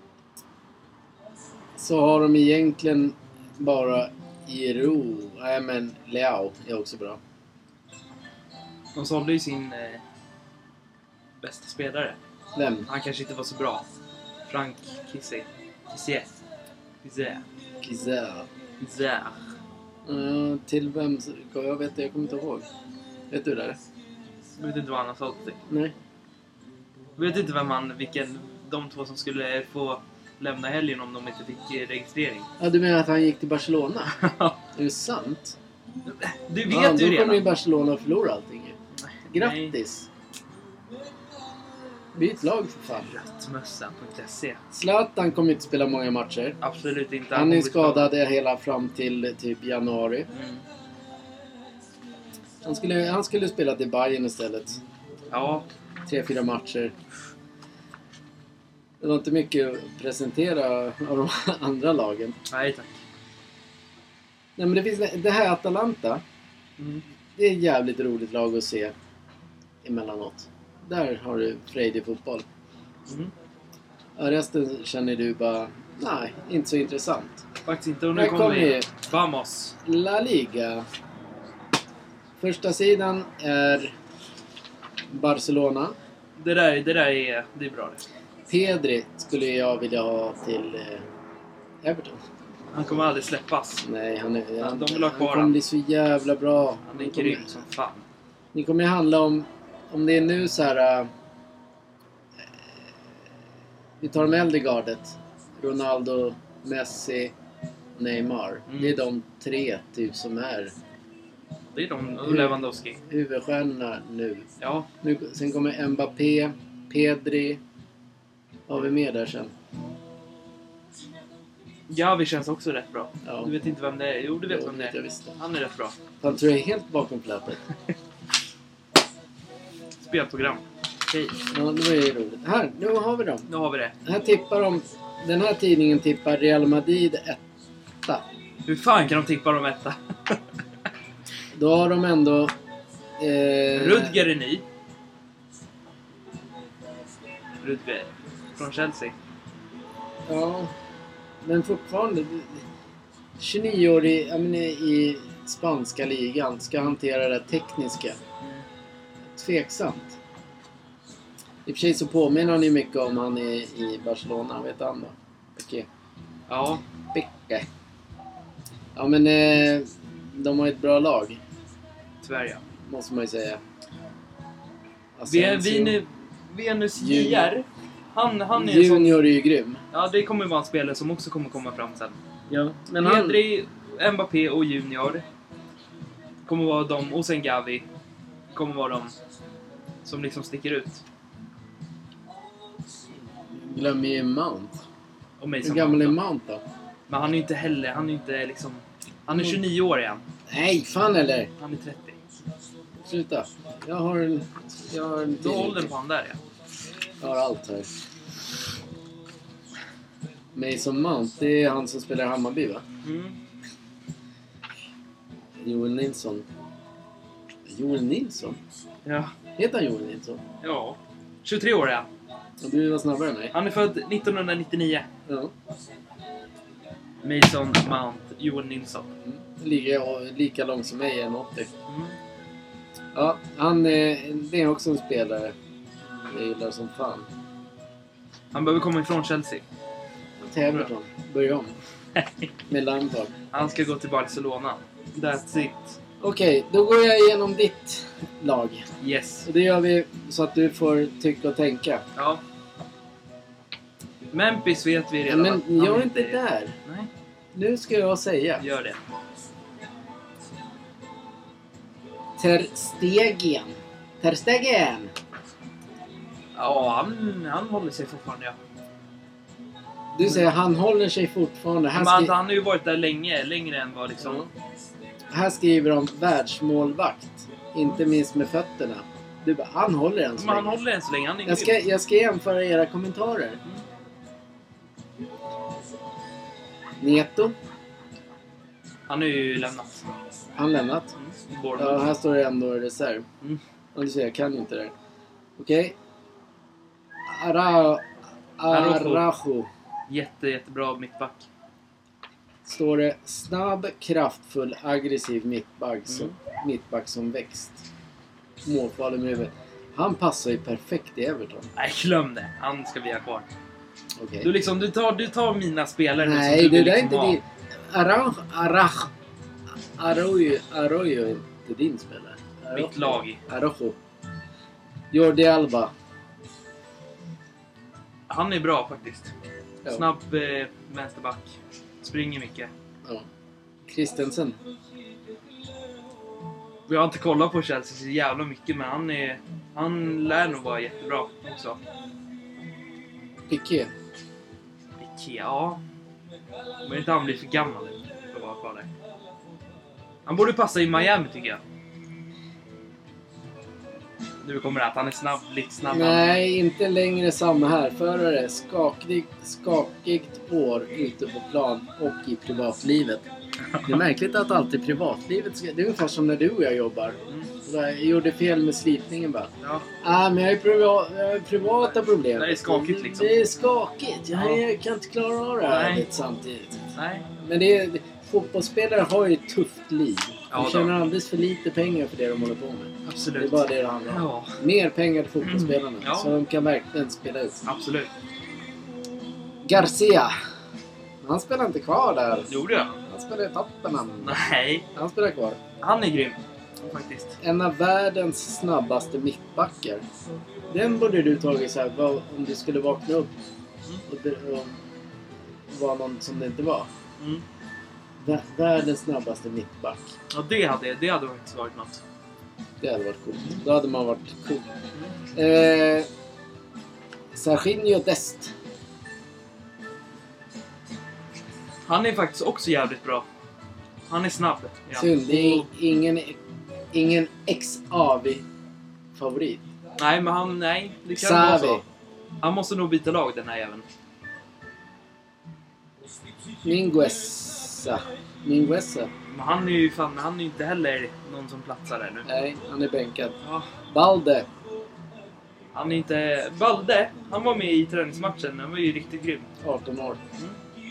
så har de egentligen bara Giroud. Nej men Leao är också bra. De sålde ju sin eh, bästa spelare. Vem? Han kanske inte var så bra. Frank Kissé. Kissé. Kissé. Kizär. Kissé. Eh, till vem? så- Jag vet inte, jag kommer inte ihåg. Vet du det? Jag vet inte vad han har sålt till. Nej. Jag vet inte vem han, vilken, de två som skulle få lämna helgen om de inte fick eh, registrering. Ja, du menar att han gick till Barcelona? Är det sant? Du ja, vet då ju kommer ju redan. Barcelona att förlora allting ju. Nej. Grattis! Byt lag för fan. Röttmössa.se. Zlatan kommer inte spela många matcher. Absolut inte. Han är borde skada. skadad hela fram till typ januari. Mm. Han skulle, han skulle spela till Bayern istället. Ja, Tre, fyra matcher. Det var inte mycket att presentera av de andra lagen. nej tack. Nej men det finns det här Atalanta. Mm. Det är ett jävligt roligt lag att se emellanåt. Där har du frejdig fotboll. Mm. Ja, resten känner du bara, nej, inte så intressant. Faktiskt inte. Och Här nu kommer kommer vi. ju- Vamos! La Liga. Första sidan är Barcelona. Det där, det där är, det är bra det. Pedri skulle jag vilja ha till eh, Everton. Han kommer aldrig släppas. Nej, han, är, han, de vill ha kvar han kommer han. bli så jävla bra. Han Ni är kommer- grym som fan. Ni kommer ju handla om... Om det är nu så här... eh, vi tar de äldre gardet. Ronaldo, Messi, Neymar. Mm. Det är de tre typ som är Det är de och Lewandowski. huvudstjärnorna nu. Ja, nu. Sen kommer Mbappé, Pedri. Vad har vi mer där sen? Javi känns också rätt bra. Ja. Du vet inte vem det är? Jo, du vet Jo, vem det det vet jag är. visst. Han är rätt bra. Fan, tror jag är helt bakom flötet. Spelprogram. Okej, Ja, det var ju roligt. Här, nu har vi dem. nu har vi det. Här tippar de... Den här tidningen tippar Real Madrid etta. Hur fan kan de tippa de etta? Då har de ändå... Eh, Rudger är ny. Rudger. Från Chelsea. Ja. Men fortfarande... 29-årig ja, men i, i spanska ligan ska hantera det tekniska. Tveksamt. I och för sig så påminner han ju mycket om han i, i Barcelona. Vet han då? Piqué. Ja, Piqué. Ja men eh, de har ett bra lag. Tyvärr ja. måste man ju säga. Vi är, Asensio. vi, Venus Junior. JR. Han, han är en sån... Junior är ju grym. Ja, det kommer vara en spelare som också kommer komma fram sen. Ja, men han... Pedri, Mbappé och Junior kommer vara de, och sen Gavi kommer vara de som liksom sticker ut. glömmer ju Mount. Och mig Hur som gammal är Mount då? Men han är ju inte heller, han är ju inte liksom... Han Mm. är 29 år igen. Nej, fan eller! Han är 30. Sluta. Jag har en... Jag har en Då till. åldern på han där ja. Jag har allt här. Mason Mount, det är han som spelar i Hammarby va? Mm. Joel Nilsson. Joel Nilsson? Ja. Heter han Joel Nilsson? ja. 23 år ja. Och du var snabbare än mig. Han är född 1999. Ja. Mason Mount, Johan Nilsson. Mm. Lika, lika lång som mig, 1,80. Mm. Ja, han eh, det är också en spelare jag gillar som fan. Han behöver komma ifrån Chelsea. Tävlar Börja om. Med Lampard. Han ska gå till Barcelona. That's it. Okej, då går jag igenom ditt lag. Yes. Och det gör vi så att du får tycka och tänka. Ja. Memphis vet vi Ja, redan. att men han gör inte där. Nej, Nu ska jag säga. gör det. Ter Stegen. Ter Stegen! Ja, han, han håller sig fortfarande ja. Du säger han håller sig fortfarande. Här, Men han, skri- han har ju varit där länge, längre än vad liksom... Ja. här skriver de världsmålvakt. Inte minst med fötterna. Du bara, han håller än så Men han länge. håller än så länge. Han är Jag ska, jag ska jämföra era kommentarer. Mm. Neto, Han har ju lämnat. han lämnat. Mm. Ja, Bournemouth. här står det ändå reserv. Mm. Och du ser, jag kan ju inte det. Okej. Ara, Arajo. Jätte, jättebra mittback. Står det snabb, kraftfull, aggressiv mittback som, Mm. mittback som växt. Målfarlig med huvudet. Han passar ju perfekt i Everton. Nej, glöm det. Han ska vi ha kvar. Okej. Du, liksom, du, tar, du tar mina spelare nu Nej, som du det vill där är liksom inte ha. din... Arach... Arach... Arroyo... Arroyo är inte din spelare. Araujo. Mitt lag. Araujo. Jordi Alba. Han är bra faktiskt. Ja. Snabb eh, vänsterback. Springer mycket. Ja. Christensen. Vi har inte kollat på Chelsea så jävla mycket men han är... Han lär nog vara jättebra också. Piqué. Ikea, ja. Men inte han blir för gammal för att vara kvar där. Han borde passa i Miami tycker jag. Nu kommer det att han är snabb, lite snabb. Nej, inte längre samma här. Förare. Skakigt, skakigt år ute på plan och i privatlivet. Det är märkligt att alltid privatlivet ska... Det är ungefär som när du och jag jobbar. Mm. Så där, Jag gjorde fel med slipningen bara. Ja. Nej, men jag har ju priva- jag har ju privata problem. Det är skakigt, liksom. Det är skakigt. Jag, Ja. jag kan inte klara av det här Nej. lite samtidigt. Nej. Men det är, fotbollsspelare har ju ett tufft liv. Ja, de då. tjänar alldeles för lite pengar för det de håller på med. Det är Absolut. bara det det handlar om. Ja, Mer pengar till fotbollsspelarna. Mm. Ja. Så de kan verkligen spela ut. absolut. Garcia. Han spelar inte kvar där. Gjorde jag? Han spelar i Tottenham. Nej. Han spelar kvar. Han är grym. Faktiskt. En av världens snabbaste mittbackar. Den borde du tagit så här, vad, om du skulle vakna upp och, dr- och vara någon som det inte var. Mm. Vä- Världens snabbaste mittback. Ja, det hade, det hade faktiskt varit något. Det hade varit coolt. Då hade man varit cool. Mm. Eh, Serginho Dest. Han är faktiskt också jävligt bra. Han är snabb. Ja. Synd, det är ingen, ingen ex-AV-favorit. Nej, men han... Nej. Det kan vara Xavi. så. Han måste nog byta lag den här jäveln. Minguesa. Minguesa. Men han är ju fan, han är ju inte heller någon som platsar där nu. Nej, han är bänkad. Ja, Balde. han är inte... Balde, han var med i träningsmatchen. Han var ju riktigt grym. 18 år. Mm.